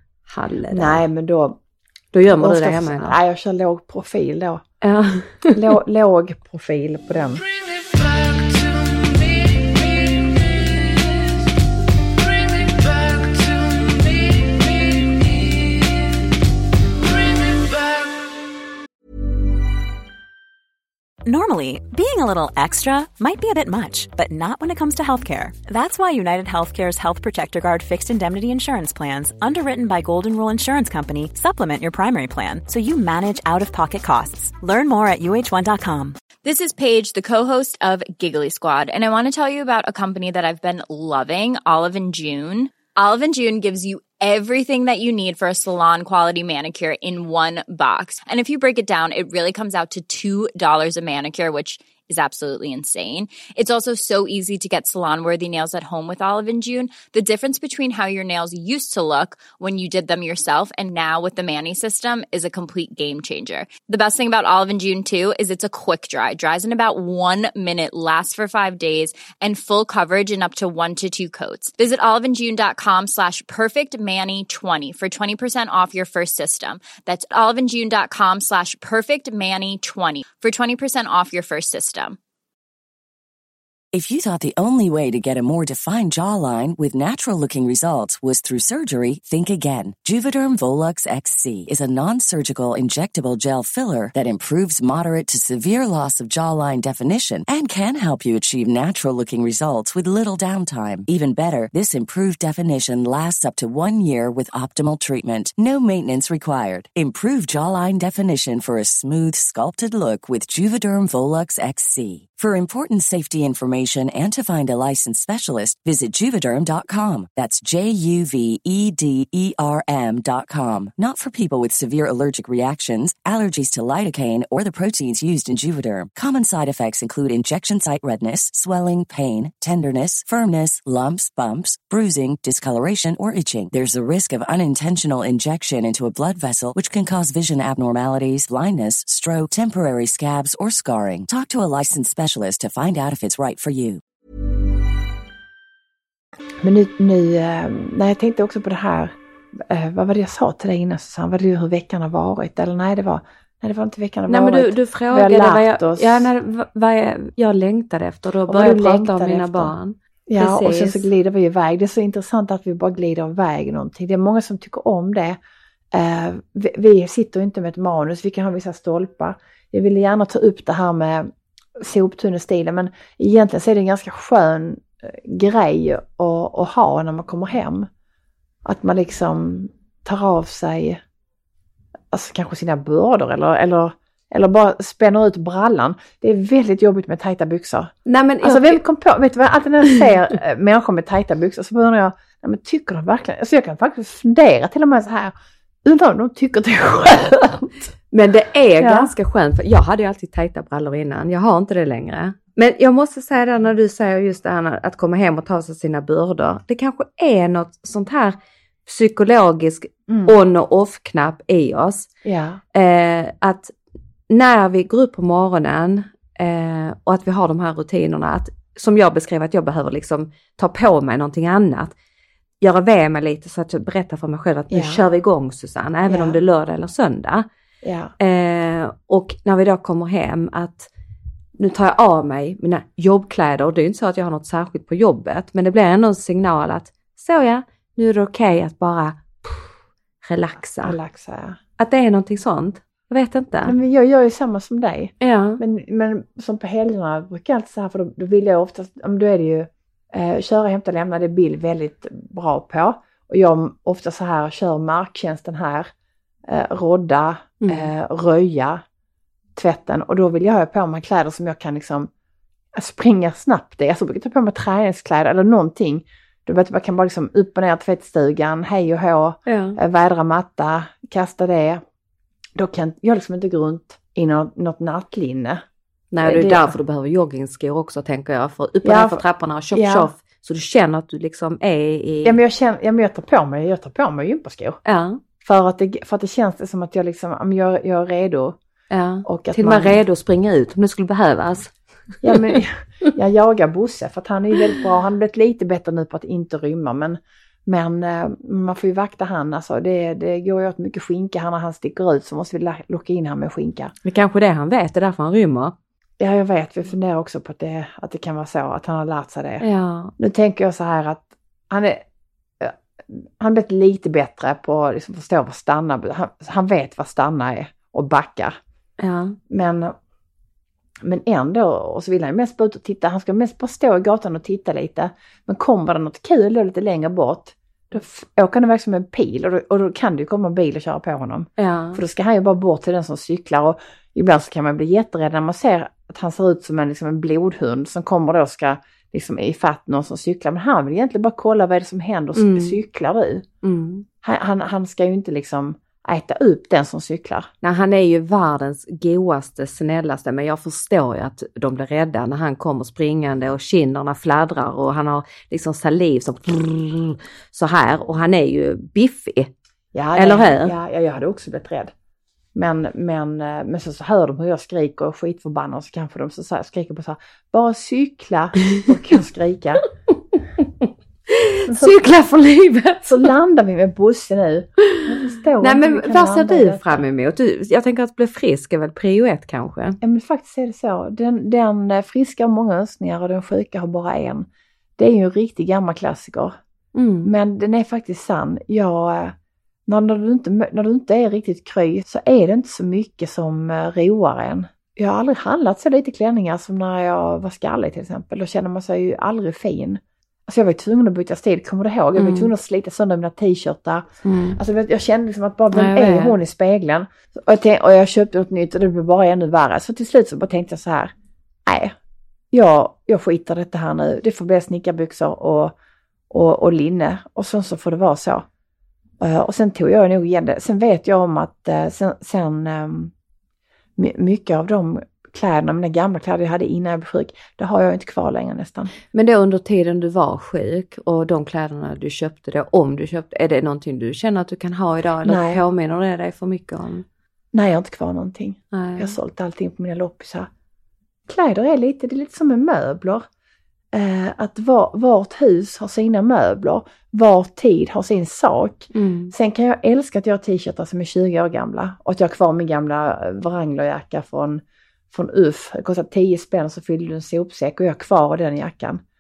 Halle nej men då... Då gömmer du det hemma? Nej, jag kör låg profil då. Ja. Lå, låg profil på den. Normally, being a little extra might be a bit much, but not when it comes to healthcare. That's why United Healthcare's Health Protector Guard fixed indemnity insurance plans, underwritten by Golden Rule Insurance Company, supplement your primary plan so you manage out of pocket costs. Learn more at uh1.com. This is Paige, the co-host of Giggly Squad, and I want to tell you about a company that I've been loving, Olive and June. Olive and June gives you everything that you need for a salon quality manicure in one box. And if you break it down, it really comes out to $2 a manicure, which is absolutely insane. It's also so easy to get salon worthy nails at home with Olive and June. The difference between how your nails used to look when you did them yourself and now with the Manny system is a complete game changer. The best thing about Olive and June too is it's a quick dry. Dries in about one minute, lasts for five days, and full coverage in up to one to two coats. Visit oliveandjune.com slash perfectmanny20 for 20% off your first system. That's oliveandjune.com slash perfectmanny20 for 20% off your first system system. If you thought the only way to get a more defined jawline with natural looking results was through surgery, think again. Juvederm Volux XC is a non surgical injectable gel filler that improves moderate to severe loss of jawline definition and can help you achieve natural looking results with little downtime. Even better, this improved definition lasts up to one year with optimal treatment. No maintenance required. Improve jawline definition for a smooth, sculpted look with Juvederm Volux XC. For important safety information and to find a licensed specialist, visit juvederm.com. That's J U V E D E R M.com. Not for people with severe allergic reactions, allergies to lidocaine, or the proteins used in Juvederm. Common side effects include injection site redness, swelling, pain, tenderness, firmness, lumps, bumps, bruising, discoloration, or itching. There's a risk of unintentional injection into a blood vessel, which can cause vision abnormalities, blindness, stroke, temporary scabs, or scarring. Talk to a licensed specialist to find out if it's right for you. Men nu, nu eh, nej, jag tänkte också på det här, eh, vad var det jag sa till dig innan Susanne? Var det hur veckan har varit? Eller nej, det var, nej, det var inte veckan har Nej men varit. du, du Vi frågade vad jag, ja, när, vad- jag, jag längtade efter. Då började du jag prata om mina efter. barn. Ja, och sen Precis. så glider vi iväg. Det är så intressant att vi bara glider iväg någonting. Det är många som tycker om det. Eh, vi, vi sitter inte med ett manus, vi kan ha vissa stolpar. Jag ville gärna ta upp det här med soptunnestilen, men egentligen så är det en ganska skön eh, grej att, att ha när man kommer hem. Att man liksom tar av sig alltså kanske sina bördor eller, eller, eller bara spänner ut brallan. Det är väldigt jobbigt med tajta byxor. Nej men Alltså jag, vem kom på, vet du vad, alltid när jag ser eh, människor med tajta byxor så undrar jag, nej, men tycker de verkligen, alltså jag kan faktiskt fundera till och med så här, undrar om de tycker det är skönt. Men det är Ja. ganska skönt. För jag hade ju alltid tajta brallor innan. Jag har inte det längre. Men jag måste säga det när du säger just det här att komma hem och ta sig sina bördor. Det kanske är något sånt här psykologiskt on och off-knapp i oss. Ja, Eh, att när vi går upp på morgonen eh, och att vi har de här rutinerna, att, som jag beskrev att jag behöver liksom ta på mig någonting annat. Göra ved mig lite så att jag berättar för mig själv att nu Ja. kör vi igång Susanne, även Ja. om det är lördag eller söndag. Ja, Eh, och när vi då kommer hem att nu tar jag av mig mina jobbkläder och det är inte så att jag har något särskilt på jobbet men det blir ändå en signal att så ja, nu är det okej att bara relaxa. relaxa. Ja. Att det är någonting sånt. Jag vet inte. Men jag gör ju samma som dig. Ja. Men, men som på helgerna brukar jag alltid så här, för då, då vill jag oftast, då är det ju eh, köra, hämta, lämna, det är Bill väldigt bra på. Och jag ofta så här kör marktjänsten här, eh, rodda, Mm. eh, röja, tvätten och då vill jag ha på mig kläder som jag kan liksom springa snabbt i. Alltså jag brukar ta på mig träningskläder eller någonting. Du vet, man kan bara liksom upp och ner tvättstugan, hej och hå, Ja. eh, vädra matta, kasta det. Då kan jag liksom inte gå runt i något, något nattlinne. Nej, det är Det- därför du behöver joggingskor också tänker jag. För upp och Ja, ner för för- trapporna och tjoff ja. tjoff. Så du känner att du liksom är i... Ja men jag känner, ja, men jag tar på mig, jag tar på mig gympaskor. Ja, För att det, för att det känns det som att jag liksom, jag, jag är redo. ja. Och att Till och med man- redo att springa ut om det skulle behövas. Ja, men jag jagar Bosse för att han är ju väldigt bra. Han har blivit lite bättre nu på att inte rymma men, men eh, man får ju vakta han alltså. Det, det går ju åt mycket skinka här när han sticker ut så måste vi locka in han med skinka. Det är kanske det han vet, det är därför han rymmer. Ja jag vet, vi funderar också på att det, att det kan vara så att han har lärt sig det. Ja, Nu tänker jag så här att han är han blivit lite bättre på att liksom förstå vad stanna han, han vet vad stanna är och backa. ja. Men, men ändå, och så vill han mest bara ut och titta. Han ska mest bara stå i gatan och titta lite. Men kommer det något kul då lite längre bort, då åker han iväg som en pil och då, och då kan det ju komma en bil och köra på honom. ja. För då ska han ju bara bort till den som cyklar och ibland så kan man bli jätterädd när man ser att han ser ut som en, liksom en blodhund som kommer då och ska liksom ifatt någon som cyklar. Men han vill egentligen bara kolla vad är det som händer, mm. Cyklar du? Mm. Han, han, han ska ju inte liksom äta upp den som cyklar. Nej, han är ju världens godaste, snällaste, men jag förstår ju att de blir rädda när han kommer springande och kinderna fladdrar och han har liksom saliv som så här och han är ju biffig. Ja, Eller hur? Ja, jag hade också blivit rädd. Men, men, eh, men så, så hör de hur jag skriker och skitförbannad och så kanske de så, så här, skriker på så här, bara cykla och kan skrika. Cykla för livet! Så landar vi med bussen nu. Nej men vad ser du detta. fram emot? Du, jag tänker att bli frisk är väl prio ett kanske? Ja men faktiskt är det så. Den, den eh, friska har många önskningar och den sjuka har bara en. Det är ju en riktig gammal klassiker. Mm. Men den är faktiskt sann. Jag, eh, när, när, du inte, när du inte är riktigt kry så är det inte så mycket som eh, roar en. Jag har aldrig handlat så lite klänningar som när jag var skallig till exempel. Då känner man sig ju aldrig fin. Alltså jag var ju tvungen att byta stil, kommer du ihåg? Jag var ju Mm. tvungen att slita sönder mina t-shirtar. Mm. Alltså jag kände liksom att bara, vem är hon i spegeln? Och jag, tänk, och jag köpte något nytt och det blev bara ännu värre. Så till slut så bara tänkte jag så här, nej, jag, jag skiter detta här nu. Det får bli snickarbyxor och, och, och linne och sen så får det vara så. Eh, och sen tog jag nog igen det. Sen vet jag om att eh, sen, sen ehm, my- mycket av de kläderna, mina gamla kläder jag hade innan jag blev sjuk, det har jag inte kvar längre nästan. Men då under tiden du var sjuk och de kläderna du köpte då, om du köpte, är det någonting du känner att du kan ha idag eller Nej. påminner det dig för mycket om? Nej, jag har inte kvar någonting. Nej. Jag har sålt allting på mina loppisar. Kläder är lite, det är lite som med möbler. Eh, att var, vart hus har sina möbler, var tid har sin sak. Mm. Sen kan jag älska att jag har t-shirtar som är 20 år gamla och att jag har kvar min gamla eh, Wranglerjacka från, från UF. Det kostade 10 spänn så fyllde du en sopsäck och jag har kvar den jackan.